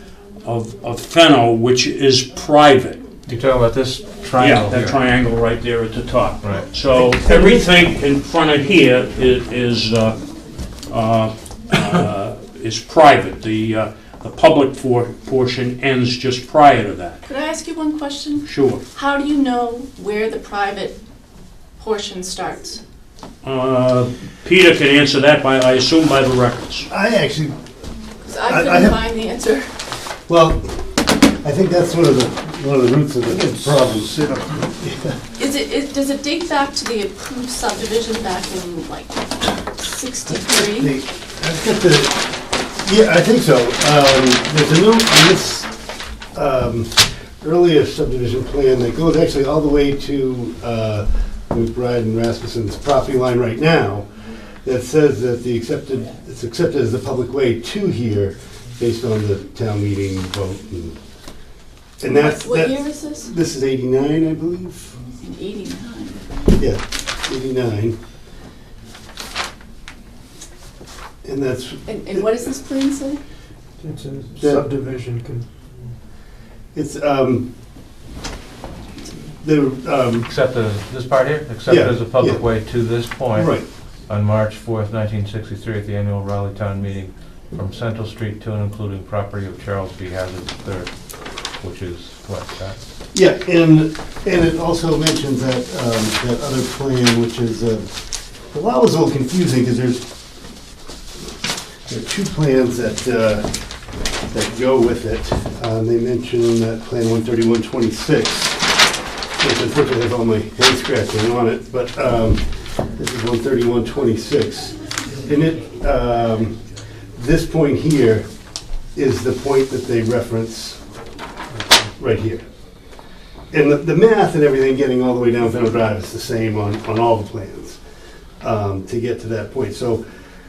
of, of Fennel, which is private. You're talking about this Yeah, triangle that here? triangle right there at the top. Right. So everything in front of here i- is, uh, uh, uh, is private. The, uh, the public for, portion ends just prior to that, Could I ask you one question? sure. How do you know where the private portion starts? Uh, Peter can answer that by, I assume by the records. I actually, 'Cause I- I I couldn't have- find the answer. well, I think that's one of the, one of the roots of the problems. Is it, is- does it date back to the approved subdivision back in like 63? The- I've got the, yeah, I think so. Um, There's a note in this um, earlier subdivision plan that goes actually all the way to uh, McBride and Rasmussen's property line right now that says that the accepted, it's accepted as the public way to here based on the town meeting vote. and- And that's, What year that's, is this? this is 89, I believe. In 89. Yeah, 89. And that's, And, and what does this plan say? It's a Yeah. subdivision, con- it's, um, the, um, Except the, this part here, except Yeah, as a public yeah. way to this point. right, On March 4th, 1963, at the annual Raleigh Town Meeting, from Central Street to and including property of Charles B. Hazard III, which is what, that? yeah, and, and it also mentions that, um, that other plan, which is, uh, the law was a little confusing, because there's, there are two plans that, uh, that go with it. Um, They mention that Plan 13126, which unfortunately has all my head scratching on it, but um, this is 13126. And it, um, this point here is the point that they reference right here. And the- the math and everything getting all the way down Fennel Drive is the same on, on all the plans um, to get to that point. So